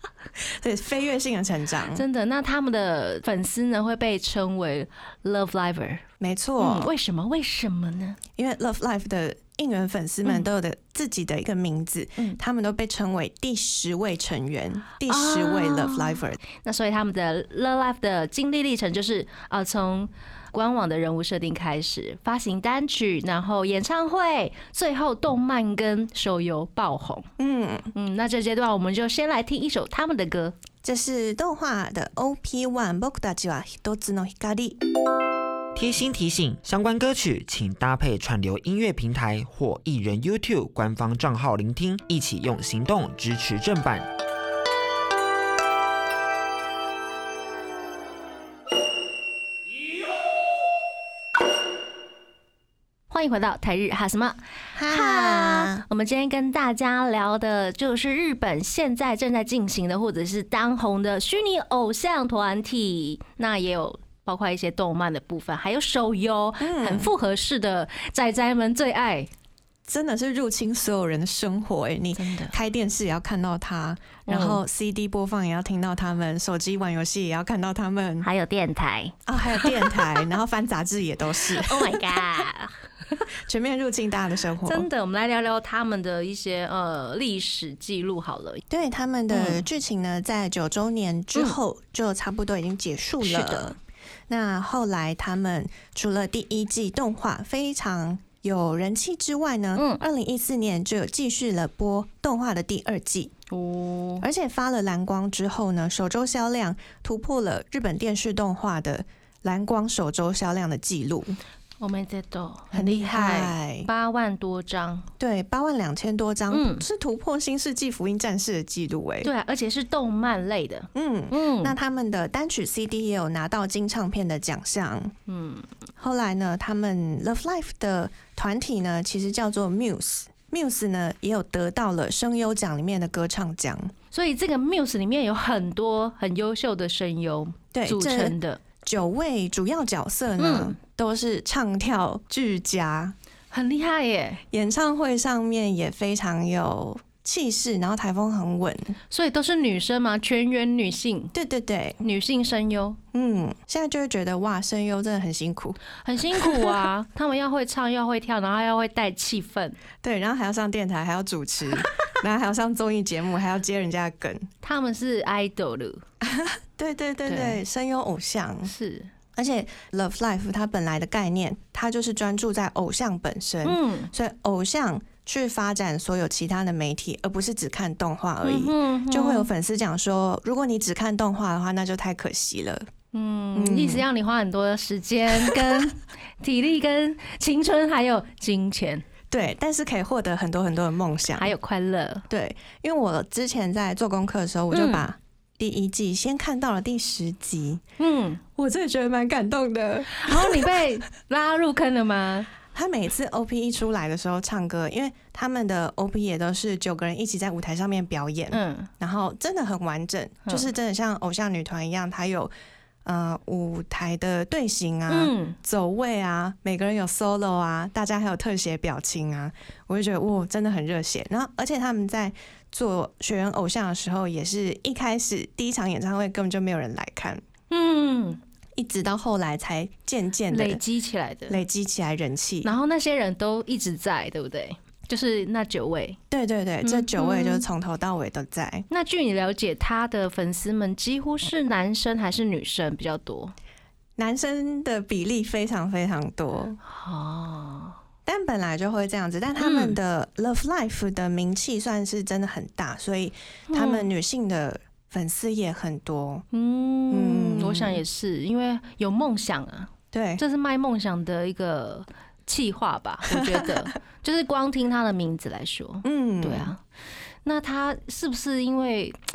对飞跃性的成长，真的。那他们的粉丝呢会被称为 Love Liver，没错嗯，。为什么？为什么呢？因为 Love Live 的应援粉丝们嗯都有的自己的一个名字，嗯他们都被称为第十位成员，第十位 Love Liver。那所以他们的 Love Life 的经历历程就是，呃，从官网的人物设定开始，发行单曲，然后演唱会，最后动漫跟手游爆红。嗯，嗯，那这阶段我们就先来听一首他们的歌。这是动画的 OP One《僕たちは一つの光》。贴心提醒：相关歌曲请搭配串流音乐平台或艺人 YouTube 官方账号聆听，一起用行动支持正版。欢迎回到台日哈什么哈，我们今天跟大家聊的就是日本现在正在进行的或者是当红的虚拟偶像团体，那也有。包括一些动漫的部分，还有手游，嗯很复合式的仔仔们最爱，真的是入侵所有人的生活哎、你。真的开电视也要看到他，然后 CD 播放也要听到他们，手机玩游戏也要看到他 们还有电台。啊、还有电 台，然后翻杂志也都是 Oh my god！全面入侵大家的生活。真的，我们来聊聊他们的一些呃历史记录好了。对他们的嗯剧情呢，在九周年之后就差不多已经结束了。是的那后来他们除了第一季动画非常有人气之外呢，嗯二零一四年就有继续了播动画的第二季，哦，而且发了蓝光之后呢，首周销量突破了日本电视动画的蓝光首周销量的记录，我们这都很厉害八万多张，对，八万两千多张，嗯是突破《新世纪福音战士》的记录哎、对啊，而且是动漫类的。嗯，嗯，那他们的单曲 CD 也有拿到金唱片的奖项。嗯后来呢，他们 Love Life 的团体呢，其实叫做 Muse。Muse 呢，也有得到了声优奖里面的歌唱奖。所以这个 Muse 里面有很多很优秀的声优对，组这成的，九位主要角色呢，嗯都是唱跳俱佳，很厉害耶。演唱会上面也非常有气势，然后台风很稳。所以都是女生嘛，全员女性，对对对，女性声优嗯，现在就会觉得哇，声优真的很辛苦。很辛苦 啊。他们要会唱，要会跳，然后要会带气氛。对，然后还要上电台，还要主 持，然后还要上综艺节目，还要接人家的梗。他们是 idol 了对对对对对，声优偶像，是而且 Love Life 它本来的概念，它就是专注在偶像本身，嗯。所以偶像去发展所有其他的媒体，而不是只看动画而已。嗯哼就会有粉丝讲说，如果你只看动画的话，那就太可惜了。嗯，意思让你花很多时间、跟体力、跟青春，还有金 钱，对，但是可以获得很多很多的梦想。还有快乐。对，因为我之前在做功课的时候，我就把第一季先看到了第十集，嗯，我真的觉得蛮感动的。然后你被拉入坑了吗？他每次 OP 一出来的时候唱歌，因为他们的 OP 也都是九个人一起在舞台上面表演，嗯，然后真的很完整，嗯就是真的像偶像女团一样，它有呃舞台的队形啊、嗯，走位啊，每个人有 solo 啊，大家还有特写表情啊，我就觉得哇，真的很热血。然后而且他们在做学员偶像的时候，也是一开始第一场演唱会根本就没有人来看，嗯，一直到后来才渐渐累的积起来的。累积起来人气。然后那些人都一直在，对不对？就是那九位。对对对，嗯这九位就是嗯从头到尾都在。那据你了解，他的粉丝们几乎是男生还是女生比较多？男生的比例非常非常多，哦，但本来就会这样子。但他们的嗯 Love Life 的名气算是真的很大，所以他们女性的粉丝也很多。嗯，嗯哎我想也是，因为有梦想啊，对这是卖梦想的一个气话吧，我觉得就是光听他的名字来说，嗯对，啊，那他是不是因为